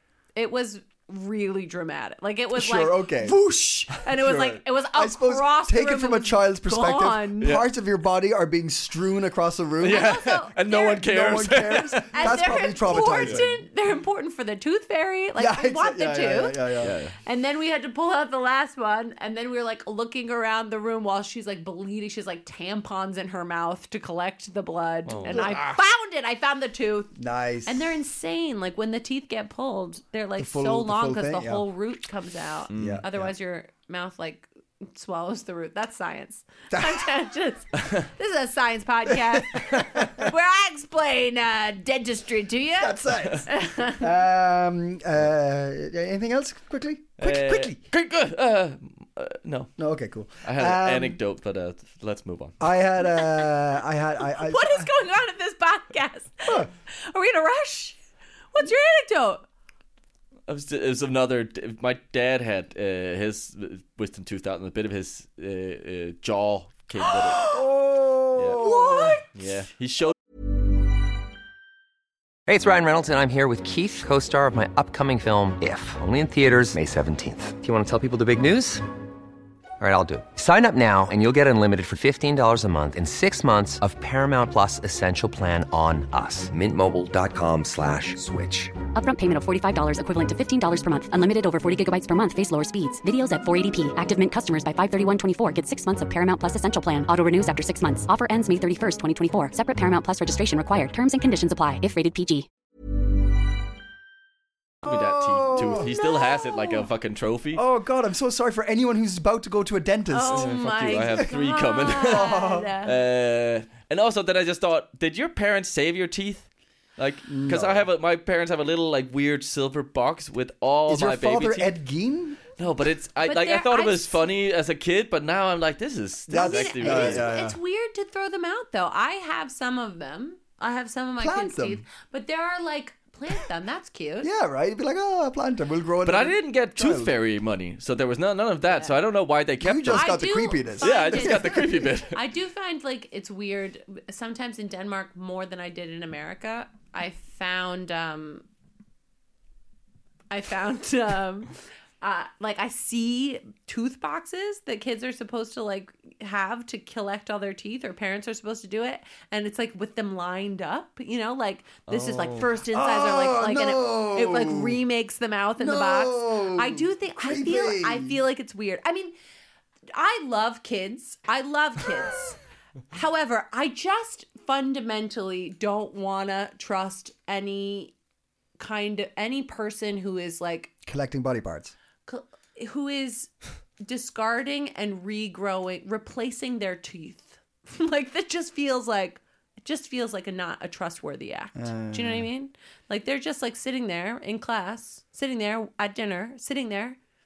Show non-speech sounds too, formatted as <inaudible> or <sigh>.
It was really dramatic. Like it was Sure, like okay. whoosh, and it was Sure. like it was I across suppose the take room, it from a was child's perspective. gone. Parts of your body are being strewn across the room. <laughs> <laughs> Yeah. Also, and no there- one cares. No one cares. <laughs> And That's they're probably important. traumatizing. They're important for the tooth fairy. Like we exa- want the yeah, tooth. yeah, yeah, yeah, yeah. And then we had to pull out the last one, and then we were like looking around the room while she's like bleeding. She's like tampons in her mouth to collect the blood, Oh. and I Ah. found it. I found the tooth. Nice. And they're insane. Like when the teeth get pulled, they're like full- so the long full because the, thing, yeah. Mm. whole root comes out. yeah, Otherwise, your mouth like swallows the root. That's <laughs> science. I'm just- this is a science podcast where I explain uh, dentistry to you. <laughs> That's it. um, uh, anything else quickly? Quick, Uh, quickly. Quick, good. Uh, uh, no. No, okay, cool. I had an Um, anecdote, but uh, let's move on. I had. Uh, I had. I. <laughs> I what is going on in this podcast? Are we in a rush? What's your anecdote? It was, it was another. My dad had uh, his wisdom tooth out, and a bit of his uh, uh, jaw came with <gasps> it. Oh. Yeah, he showed Hey, it's Ryan Reynolds, and I'm here with Keith, co star of my upcoming film, If, only in theaters, May 17th. Do you want to tell people the big news? All right, I'll do it. Sign up now and you'll get unlimited for $15 a month in six months of Paramount Plus Essential Plan on us. Mintmobile.com slash switch. Upfront payment of $45 equivalent to $15 per month. Unlimited over 40 gigabytes per month. Face lower speeds. Videos at 480p. Active Mint customers by 531.24 get six months of Paramount Plus Essential Plan. Auto renews after six months. Offer ends May 31st, 2024. Separate Paramount Plus registration required. Terms and conditions apply if rated PG. me that teeth tooth. He still has it like a fucking trophy. Oh God, I'm so sorry for anyone who's about to go to a dentist. Oh my you, I have three <laughs> coming. God. Uh, and also, then I just thought, did your parents save your teeth? Like, because I have a, my parents have a little like weird silver box with all is my your baby father teeth. Ed Gein? no, but it's I But like I they're- thought it I was s- funny as a kid, but now I'm like, this is this is That's- actually Yeah, really It is- yeah, yeah. It's weird to throw them out though. I have some of them. I have some of my Plant kids' them. teeth, but there are like plant them. That's cute. Yeah, right. You'd be like, oh, I plant him. We'll grow it. But I didn't get tooth Child. fairy money, so there was no, none of that. So I don't know why they kept. You just them. got the do creepiness. <laughs> find yeah, I just it- got the creepy bit. <laughs> <laughs> I do find like it's weird sometimes in Denmark more than I did in America. I found um I found <laughs> um uh like I see tooth boxes that kids are supposed to like have to collect all their teeth or parents are supposed to do it and it's like with them lined up, you know, like this is like first incisor Oh, like like and it, it like no. remakes the mouth in the box. No. I do think I feel I Creepy. feel like it's weird. I mean I love kids. I love kids. However, I just fundamentally don't want to trust any kind of any person who is like Collecting body parts. cl- who is discarding and regrowing, replacing their teeth. <laughs> like that just feels like it just feels like a not a trustworthy act. Do you know what I mean? Like they're just like sitting there in class, sitting there at dinner, sitting there